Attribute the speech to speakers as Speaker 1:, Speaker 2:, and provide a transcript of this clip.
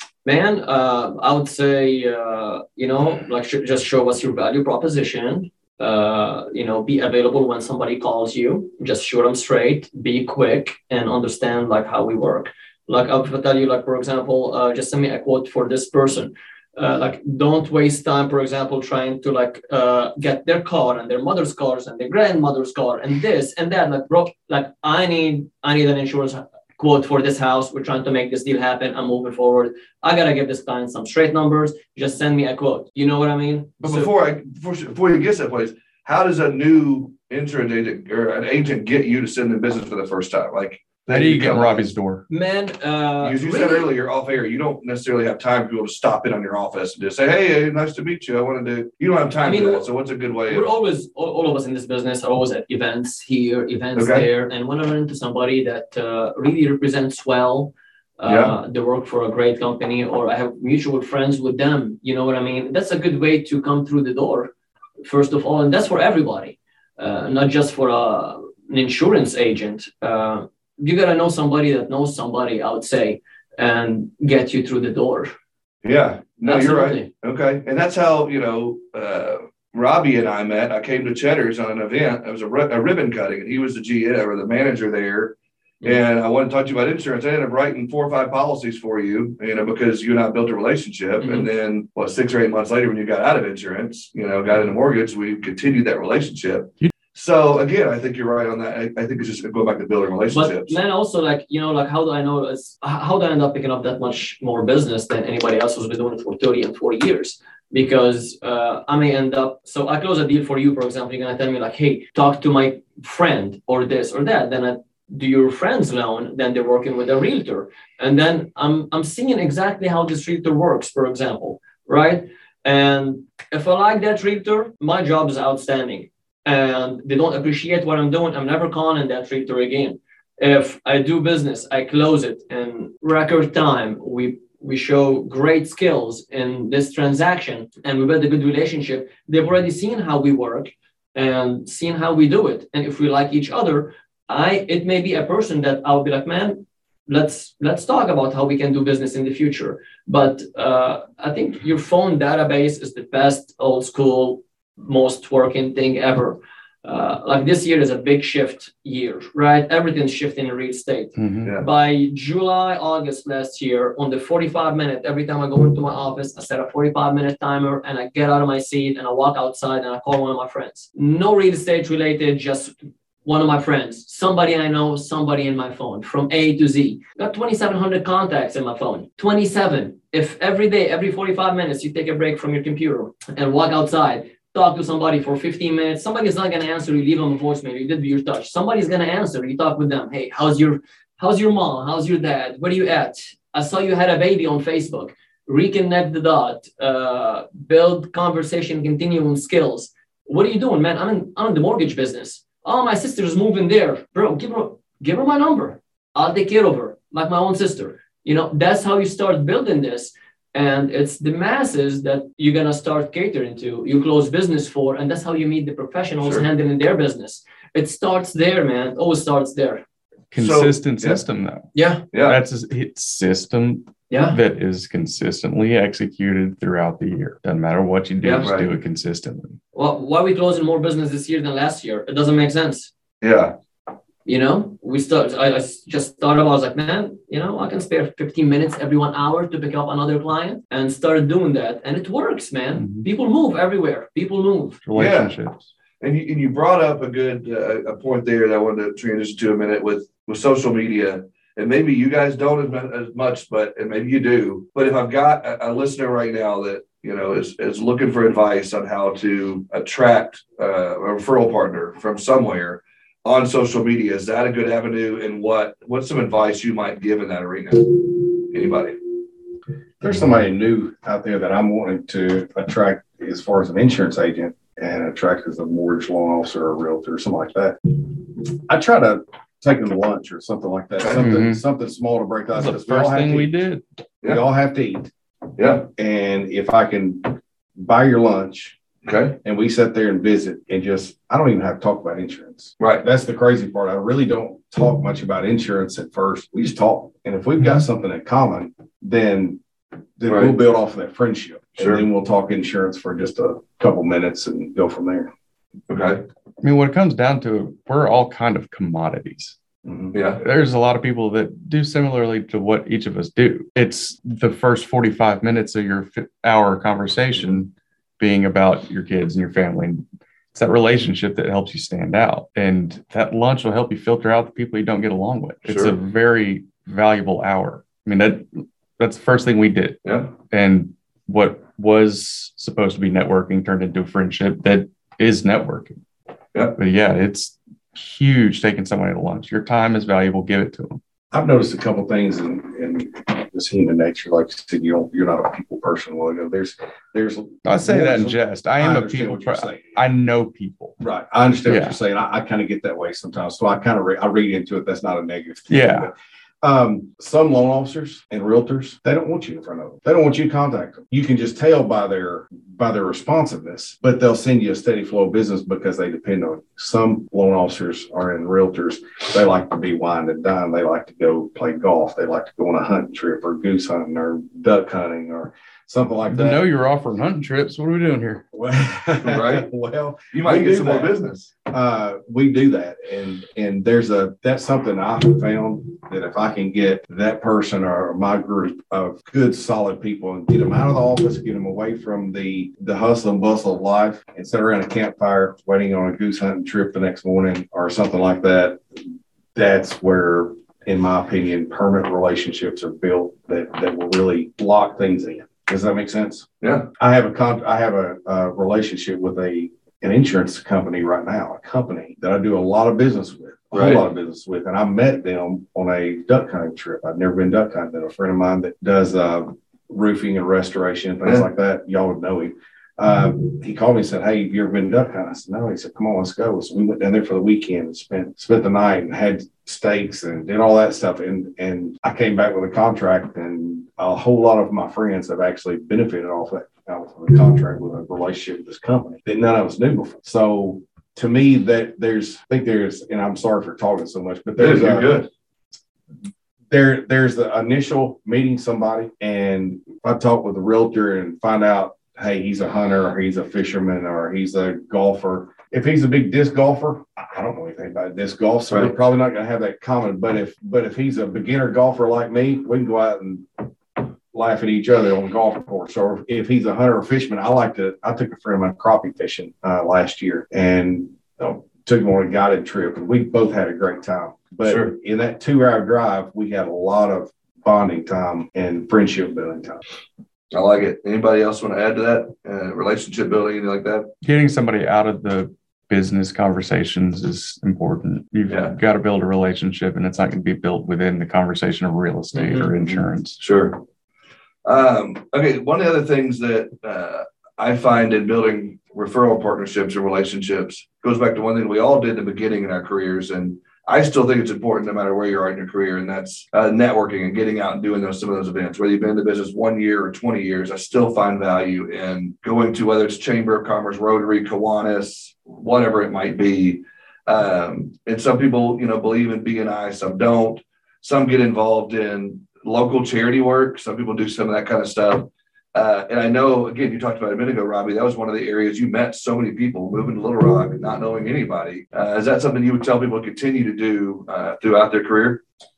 Speaker 1: Man, uh, I would say, uh, you know, like sh- just show us your value proposition. Uh, you know, be available when somebody calls you. Just shoot them straight. Be quick and understand like how we work. Like I'll tell you, like for example, uh, just send me a quote for this person uh, like don't waste time for example trying to like uh, get their car and their mother's cars and their grandmother's car and this and that like bro like i need i need an insurance quote for this house. We're trying to make this deal happen. I'm moving forward. I gotta give this client some straight numbers. Just send me a quote. You know what i mean?
Speaker 2: But so, before i before, before you get to that place how does a new insurance agent or an agent get you to send them business for the first time? Like
Speaker 3: how do you get in Robbie's door?
Speaker 1: Man, uh,
Speaker 2: you, you really? said earlier off air, you don't necessarily have time to be able to stop in on your office and just say, "Hey, hey nice to meet you. I wanted to." You don't have time I mean, for that. So, what's a good way?
Speaker 1: We're of, always all, all, of us in this business are always at events here, events okay. there, and when I run into somebody that uh, really represents well, uh, yeah. they work for a great company, or I have mutual friends with them. You know what I mean? That's a good way to come through the door, first of all, and that's for everybody, uh, not just for a, uh, an insurance agent. You got to know somebody that knows somebody, I would say, and get you through the door.
Speaker 2: Yeah, no, Absolutely. you're right. Okay. And that's how, you know, uh, Robbie and I met. I came to Cheddar's on an event. It was a, a ribbon cutting, and he was the GM or the manager there. And I wanted to talk to you about insurance. I ended up writing four or five policies for you, you know, because you and I built a relationship. Mm-hmm. And then, what, six or eight months later, when you got out of insurance, you know, got into mortgage, we continued that relationship. You so again, I think you're right on that. I, I think it's just going back to building relationships.
Speaker 1: But then also like, you know, like how do I know it's how do I end up picking up that much more business than anybody else who's been doing it for 30 and 40 years? Because uh, I may end up so I close a deal for you, for example, you're gonna tell me like, hey, talk to my friend or this or that. Then I do your friend's loan, then they're working with a realtor. And then I'm I'm seeing exactly how this realtor works, for example, right? And if I like that realtor, my job is outstanding and they don't appreciate what I'm doing, I'm never calling that realtor again. If I do business, I close it in record time. We we show great skills in this transaction and we build a good relationship. They've already seen how we work and seen how we do it. And if we like each other, I it may be a person that I'll be like, man, let's let's talk about how we can do business in the future. But uh, I think your phone database is the best old school most working thing ever. Uh, like this year is a big shift year, right? Everything's shifting in real estate.
Speaker 2: Mm-hmm. Yeah.
Speaker 1: By July, August last year, on the 45 minute, every time I go into my office, I set a 45 minute timer and I get out of my seat and I walk outside and I call one of my friends. No real estate related, just one of my friends, somebody I know, somebody in my phone from A to Z. Got 2,700 contacts in my phone. 27. If every day, every 45 minutes, you take a break from your computer and walk outside, talk to somebody for 15 minutes. Somebody's not going to answer you. Leave them a voicemail. You did your touch. Somebody's going to answer. You talk with them. Hey, how's your how's your mom? How's your dad? Where are you at? I saw you had a baby on Facebook. reconnect the dot, uh, build conversation continuum skills. What are you doing, man? I'm in, I'm in the mortgage business. Oh, my sister's moving there. Bro, give her, give her my number. I'll take care of her like my own sister. You know, that's how you start building this. And it's the masses that you're going to start catering to, you close business for. And that's how you meet the professionals
Speaker 2: Sure.
Speaker 1: handling their business. It starts there, man. It always starts there.
Speaker 3: Consistent
Speaker 2: yeah.
Speaker 3: system, though.
Speaker 1: Yeah.
Speaker 2: Yeah.
Speaker 3: That's a it's system
Speaker 1: Yeah.
Speaker 3: that is consistently executed throughout the year. Doesn't matter what you do,
Speaker 1: Yeah.
Speaker 3: just
Speaker 2: Right.
Speaker 3: do it consistently.
Speaker 1: Well, why are we closing more business this year than last year? It doesn't make sense.
Speaker 2: Yeah.
Speaker 1: You know, we start. I, I just thought about. I was like, man, you know, I can spare 15 minutes every one hour to pick up another client, and started doing that, and it works, man.
Speaker 3: Mhm.
Speaker 1: People move everywhere. People move.
Speaker 3: Relationships.
Speaker 2: And you, and you brought up a good uh, a point there that I wanted to transition to a minute with with social media. And maybe you guys don't as, as much, but and maybe you do. But if I've got a, a listener right now that you know is is looking for advice on how to attract uh, a referral partner from somewhere on social media, is that a good avenue? And what what's some advice you might give in that arena? Anybody?
Speaker 4: there's somebody new out there that I'm wanting to attract as far as an insurance agent and attract as a mortgage loan officer or realtor or something like that. I try to take them to lunch or something like that, something
Speaker 3: Mhm.
Speaker 4: something small to break
Speaker 3: That's
Speaker 4: ice.
Speaker 3: the
Speaker 4: 'cause we all
Speaker 3: first thing we did.
Speaker 4: We all have to eat,
Speaker 2: Yeah.
Speaker 4: and if I can buy your lunch
Speaker 2: Okay.
Speaker 4: and we sit there and visit and just I don't even have to talk about insurance.
Speaker 2: Right.
Speaker 4: That's the crazy part. I really don't talk much about insurance at first. We just talk. And if we've got something in common, then then
Speaker 2: Right.
Speaker 4: we'll build off of that friendship.
Speaker 2: Sure.
Speaker 4: And then we'll talk insurance for just a couple minutes and go from there.
Speaker 2: Okay.
Speaker 3: I mean, when it comes down to it, we're all kind of commodities.
Speaker 4: Mhm.
Speaker 2: Yeah.
Speaker 3: There's a lot of people that do similarly to what each of us do. It's the first 45 minutes of your hour conversation being about your kids and your family. It's that relationship that helps you stand out. And that lunch will help you filter out the people you don't get along with. It's a very valuable hour. I mean, that that's the first thing we did.
Speaker 2: Yeah.
Speaker 3: And what was supposed to be networking turned into a friendship that is networking.
Speaker 2: Yeah.
Speaker 3: But yeah, it's huge taking somebody to lunch. Your time is valuable. Give it to them.
Speaker 4: I've noticed a couple things in, in this human nature. Like you said, you don't, you're not a people person. Well, you know, there's, there's.
Speaker 3: I say that in jest. I am a people.
Speaker 4: what you're
Speaker 3: Per-
Speaker 4: saying.
Speaker 3: I know people.
Speaker 4: Right. I understand
Speaker 3: Yeah.
Speaker 4: what you're saying. I, I kind of get that way sometimes. So I kind of, re- I read into it. That's not a negative thing.
Speaker 3: Yeah.
Speaker 4: But, um, some loan officers and realtors, they don't want you in front of them. They don't want you to contact them. You can just tell by their, by their responsiveness, but they'll send you a steady flow of business because they depend on you. Some loan officers are in realtors. They like to be wine and dine. They like to go play golf. They like to go on a hunting trip or goose hunting or duck hunting or something like
Speaker 3: I
Speaker 4: that.
Speaker 3: know you're offering hunting trips. What are we doing here?
Speaker 4: Well,
Speaker 2: Right.
Speaker 4: Well,
Speaker 2: You might
Speaker 4: We
Speaker 2: get some more business.
Speaker 4: uh, we do that, and and there's a that's something I found that if I can get that person or my group of good solid people and get them out of the office, get them away from the the hustle and bustle of life, and sit around a campfire waiting on a goose hunting trip the next morning or something like that, that's where. In my opinion, permanent relationships are built that, that will really lock things in. Does that make sense?
Speaker 2: Yeah.
Speaker 4: I have a con- I have a, a relationship with a an insurance company right now, a company that I do a lot of business with, a
Speaker 2: Right.
Speaker 4: whole lot of business with, and I met them on a duck hunting trip. I've never been duck hunting. A friend of mine that does uh, roofing and restoration, things
Speaker 2: Yeah.
Speaker 4: like that. Y'all would know him. Um, he called me and said, "Hey, have you ever been duck hunting?" I said, "No." He said, "Come on, let's go." So we went down there for the weekend and spent spent the night and had steaks and did all that stuff. And and I came back with a contract, and a whole lot of my friends have actually benefited off that off of a contract with a relationship with this company that none of us knew before. So to me, that there's I think there's, and I'm sorry for talking so much, but there's
Speaker 2: You're
Speaker 4: a,
Speaker 2: good.
Speaker 4: there there's the initial meeting somebody and I talk with a realtor and find out, hey, he's a hunter or he's a fisherman or he's a golfer. If he's a big disc golfer, I don't know anything about disc golf, so we're probably not gonna have that common. But if but if he's a beginner golfer like me, we can go out and laugh at each other on the golf course. Or if he's a hunter or fisherman, I like to I took a friend of mine crappie fishing uh, last year and uh, took him on a guided trip and we both had a great time. But
Speaker 2: Sure.
Speaker 4: in that two hour drive, we had a lot of bonding time and friendship building time.
Speaker 2: I like it. Anybody else want to add to that? Uh, relationship building, anything like that?
Speaker 3: Getting somebody out of the business conversations is important. You've
Speaker 2: Yeah.
Speaker 3: got to build a relationship, and it's not going to be built within the conversation of real estate or
Speaker 2: Mhm.
Speaker 3: insurance.
Speaker 2: Sure. Um, okay, one of the other things that uh, I find in building referral partnerships or relationships goes back to one thing we all did in the beginning in our careers, and I still think it's important no matter where you are in your career, and that's uh, networking and getting out and doing those some of those events. Whether you've been in the business one year or 20 years, I still find value in going to whether it's Chamber of Commerce, Rotary, Kiwanis, whatever it might be. Um, and some people, you know, believe in BNI, some don't. Some get involved in local charity work. Some people do some of that kind of stuff. Uh, and I know, again, you talked about a minute ago, Robbie, that was one of the areas you met so many people moving to Little Rock, not knowing anybody. Uh, is that something you would tell people to continue to do uh, throughout their career?